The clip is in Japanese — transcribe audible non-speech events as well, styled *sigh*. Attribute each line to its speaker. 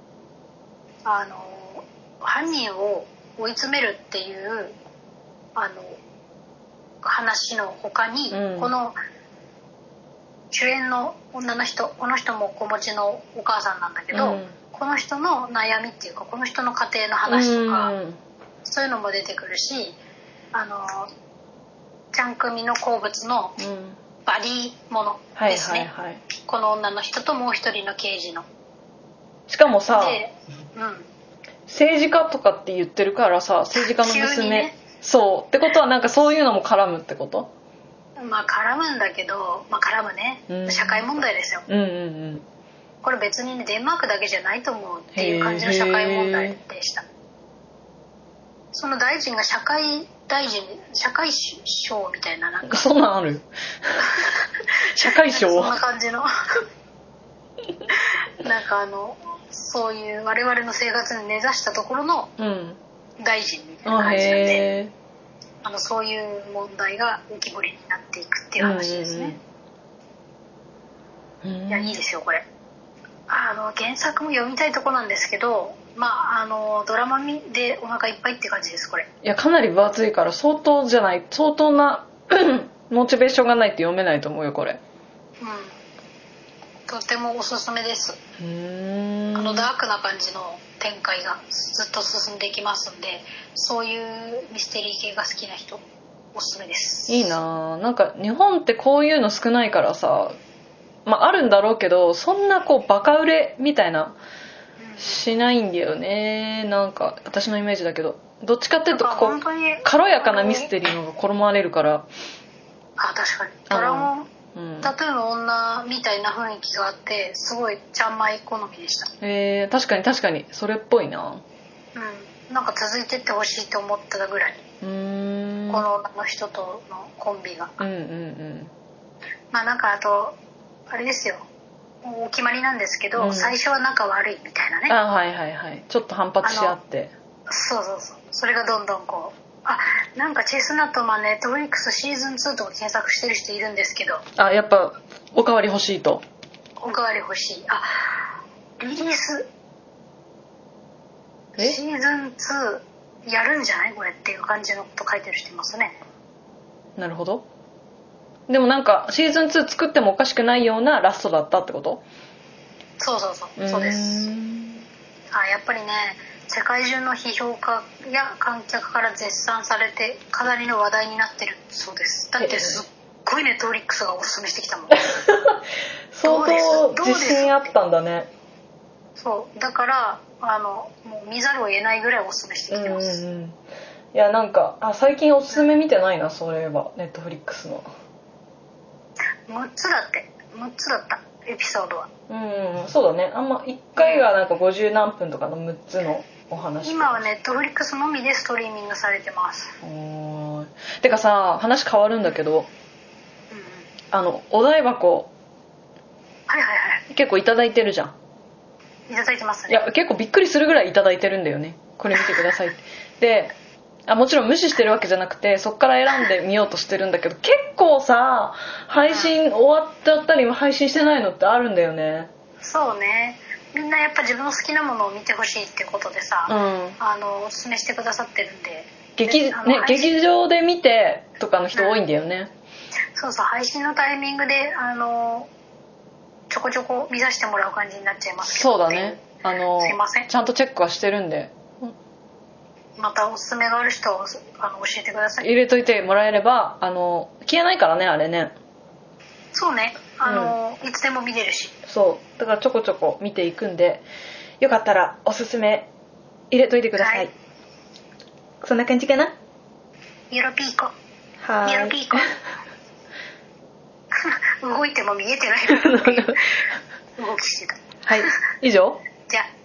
Speaker 1: あの犯人を追い詰めるっていうあの話の他に、
Speaker 2: うん
Speaker 1: この主演の女の人この人も子持ちのお母さんなんだけど、
Speaker 2: うん
Speaker 1: この人の悩みっていうかこの人の家庭の話とか、
Speaker 2: うん
Speaker 1: そういうのも出てくるしあのちゃん組の好物の
Speaker 2: うん
Speaker 1: バディもの
Speaker 2: はい
Speaker 1: ですね、
Speaker 2: はいはい
Speaker 1: この女の人ともう一人の刑事の
Speaker 2: しかもさ
Speaker 1: で、うん、
Speaker 2: 政治家とかって言ってるからさ政治家の
Speaker 1: 急
Speaker 2: 娘、
Speaker 1: にね
Speaker 2: そうってことはなんかそういうのも絡むってこと
Speaker 1: まあ絡むんだけど、まあ、絡むね、
Speaker 2: うん
Speaker 1: 社会問題ですよ
Speaker 2: うんうん
Speaker 1: これ別にねデンマークだけじゃないと思うっていう感じの社会問題でしたその大臣が社会大臣社会賞みたいななん
Speaker 2: うん
Speaker 1: か
Speaker 2: そんなん
Speaker 1: *laughs*
Speaker 2: ある社会賞
Speaker 1: そんな感じの *laughs* なんかあのそういう我々の生活に根ざしたところの
Speaker 2: うん
Speaker 1: 大臣みたいな
Speaker 2: あ
Speaker 1: 感じなんで
Speaker 2: へえ
Speaker 1: あのそういう問題が浮き彫りになっていくっていう話ですね、
Speaker 2: うんうん
Speaker 1: いやいいですよこれあの原作も読みたいとこなんですけどまああのドラマ見でお腹いっぱいって感じですこれ
Speaker 2: いやかなり分厚いから相当じゃない相当な *coughs* モチベーションがないと読めないと思うよこれ
Speaker 1: うんとてもおすすめです、
Speaker 2: うーん
Speaker 1: あのダークな感じの展開がずっと進んでいきますんでそういうミステリー系が好きな人おすすめです
Speaker 2: いいなあなんか日本ってこういうの少ないからさまああるんだろうけどそんなこうバカ売れみたいな
Speaker 1: うん
Speaker 2: しないんだよねなんか私のイメージだけどどっちかっていうと
Speaker 1: なんか
Speaker 2: こ
Speaker 1: 本
Speaker 2: う
Speaker 1: 当に
Speaker 2: 軽やかなミステリーの方が好まれるから
Speaker 1: あ確かにドラゴン
Speaker 2: うん
Speaker 1: タトゥーの女みたいな雰囲気があってすごいちゃんまい好みでした
Speaker 2: えー、確かに確かにそれっぽいな
Speaker 1: うんなんか続いてってほしいと思ってたぐらいう
Speaker 2: ーん
Speaker 1: この女の人とのコンビが
Speaker 2: うんうんうん
Speaker 1: まあなんかあとあれですよもうお決まりなんですけど、
Speaker 2: うん
Speaker 1: 最初は仲悪いみたいなね
Speaker 2: あはいはいはいちょっと反発し合って
Speaker 1: そうそうそうそれがどんどんこうあなんかチェスナットマンネットフリックスシーズン2とか検索してる人いるんですけど
Speaker 2: あやっぱおかわり欲しいと
Speaker 1: おかわり欲しいあリリース
Speaker 2: え
Speaker 1: シーズン2やるんじゃないこれっていう感じのこと書いてる人いますね
Speaker 2: なるほどでもなんかシーズン2作ってもおかしくないようなラストだったってこと
Speaker 1: そうそうそうそうです
Speaker 2: ーん
Speaker 1: あやっぱりね世界中の批評家や観客から絶賛されてかなりの話題になってるそうですだっ
Speaker 2: へえ
Speaker 1: てすっごいネットフリックスがおすすめしてきたもん
Speaker 2: 相
Speaker 1: どうで
Speaker 2: 当
Speaker 1: す
Speaker 2: 自信あったんだね
Speaker 1: そうだからあのもう見ざるを得ないぐらいおすすめして
Speaker 2: う
Speaker 1: き
Speaker 2: ん
Speaker 1: て
Speaker 2: うん
Speaker 1: ます、
Speaker 2: うんいやなんかあ最近おすすめ見てないなそういえばネットフリックスの
Speaker 1: 6つだって6つだったエピソードは
Speaker 2: うんうんそうだねあんま1回がなんか50何分とかの6つのお話
Speaker 1: 今はネットフリックスのみでストリーミングされてます
Speaker 2: おーいてかさ話変わるんだけど
Speaker 1: うんうん
Speaker 2: あのお台箱
Speaker 1: はいはいは
Speaker 2: 結構いただいてるじゃん
Speaker 1: いいただいてます
Speaker 2: い
Speaker 1: ね
Speaker 2: や結構びっくりするぐらいいただいてるんだよねこれ見てくださいってであもちろん無視してるわけじゃなくてそっから選んでみようとしてるんだけど結構さ配信終わっちゃったり配信してないのってあるんだよね
Speaker 1: そうねみんなやっぱ自分の好きなものを見てほしいってことでさ、
Speaker 2: うん
Speaker 1: あのおすすめしてくださってるんで
Speaker 2: 劇,、ね
Speaker 1: あの、配信
Speaker 2: 劇場で見てとかの人多いんだよね
Speaker 1: そうそう配信のタイミングであのちょこちょこ見させてもらう感じになっちゃいますけど
Speaker 2: そうだねあの
Speaker 1: すいません
Speaker 2: ちゃんとチェックはしてるんで
Speaker 1: またおすすめがある人はあの教えてください
Speaker 2: 入れといてもらえればあの消えないからねあれね
Speaker 1: そうねあの、いつでも見れるし
Speaker 2: そうだからちょこちょこ見ていくんでよかったらおすすめ入れといてください、
Speaker 1: はい
Speaker 2: そんな感じかな
Speaker 1: ユロピーコ
Speaker 2: は
Speaker 1: ユロ
Speaker 2: *laughs*
Speaker 1: ピーコ動いても見えて
Speaker 2: *laughs*
Speaker 1: ないから動きしてた
Speaker 2: はい以上
Speaker 1: じゃ